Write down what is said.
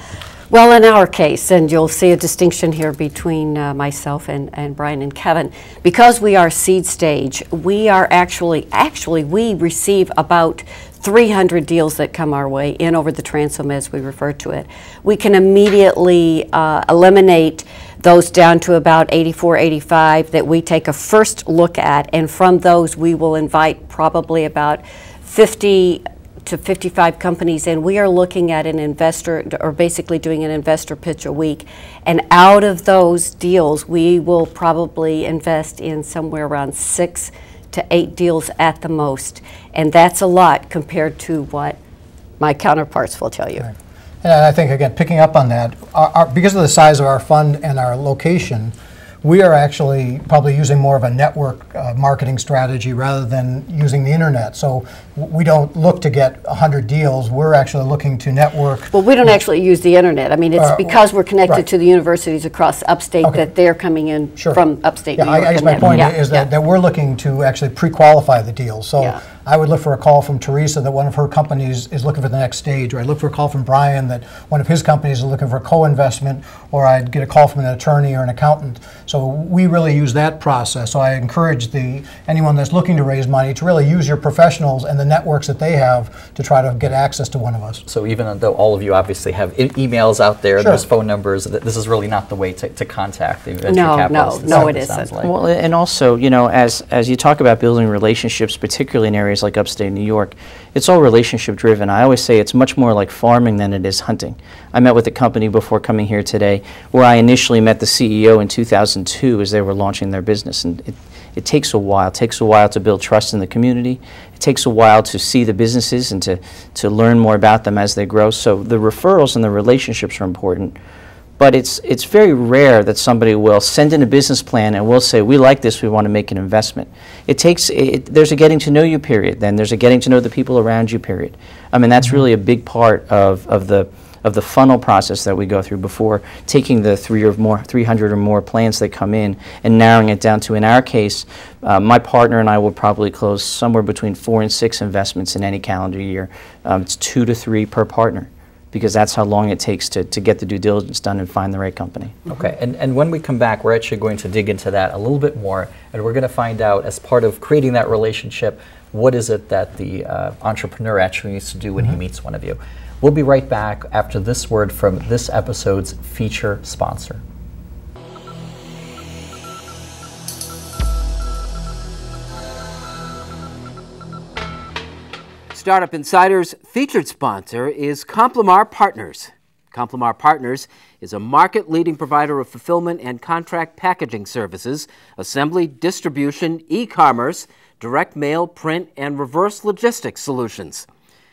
Well, in our case, and you'll see a distinction here between uh, myself and, and Brian and Kevin, because we are seed stage, we are actually, actually, we receive about 300 deals that come our way in over the transom, as we refer to it. We can immediately uh, eliminate those down to about 84, 85 that we take a first look at, and from those, we will invite probably about 50 to 55 companies, and we are looking at an investor, or basically doing an investor pitch a week. And out of those deals, we will probably invest in somewhere around six to eight deals at the most. And that's a lot compared to what my counterparts will tell you. And I think, again, picking up on that, our, our, because of the size of our fund and our location, we are actually probably using more of a network uh, marketing strategy rather than using the internet. So we don't look to get 100 deals. We're actually looking to network. Well, we don't actually use the internet. I mean, it's Uh, because we're connected right. to the universities across upstate Okay. that they're coming in Sure. from upstate New York. I I guess my point yeah, is yeah. that, that we're looking to actually pre-qualify the deals. So Yeah. I would look for a call from Theresa that one of her companies is looking for the next stage, or I'd look for a call from Brian that one of his companies is looking for a co-investment, or I'd get a call from an attorney or an accountant. So we really use that process. So I encourage the anyone that's looking to raise money to really use your professionals and the networks that they have to try to get access to one of us. So even though all of you obviously have e- emails out there, Sure. there's phone numbers, this is really not the way to, to contact the venture No, no, capitalists. no, it it sounds isn't. like. Well, and also, you know, as as you talk about building relationships, particularly in areas like upstate New York, it's all relationship driven. I always say it's much more like farming than it is hunting. I met with a company before coming here today where I initially met the CEO in 2002 as they were launching their business, and it, it takes a while. It takes a while to build trust in the community. It takes a while to see the businesses and to, to learn more about them as they grow. So the referrals and the relationships are important but it's it's very rare that somebody will send in a business plan and will say we like this we want to make an investment. It takes it, there's a getting to know you period then there's a getting to know the people around you period. I mean that's really a big part of, of the of the funnel process that we go through before taking the three or more 300 or more plans that come in and narrowing it down to in our case uh, my partner and i will probably close somewhere between four and six investments in any calendar year. Um, it's two to three per partner because that's how long it takes to, to get the due diligence done and find the right company. Okay, and, and when we come back, we're actually going to dig into that a little bit more, and we're going to find out, as part of creating that relationship, what is it that the uh, entrepreneur actually needs to do when he meets one of you. We'll be right back after this word from this episode's feature sponsor. Startup Insider's featured sponsor is Complemar Partners. Complemar Partners is a market leading provider of fulfillment and contract packaging services, assembly, distribution, e commerce, direct mail, print, and reverse logistics solutions.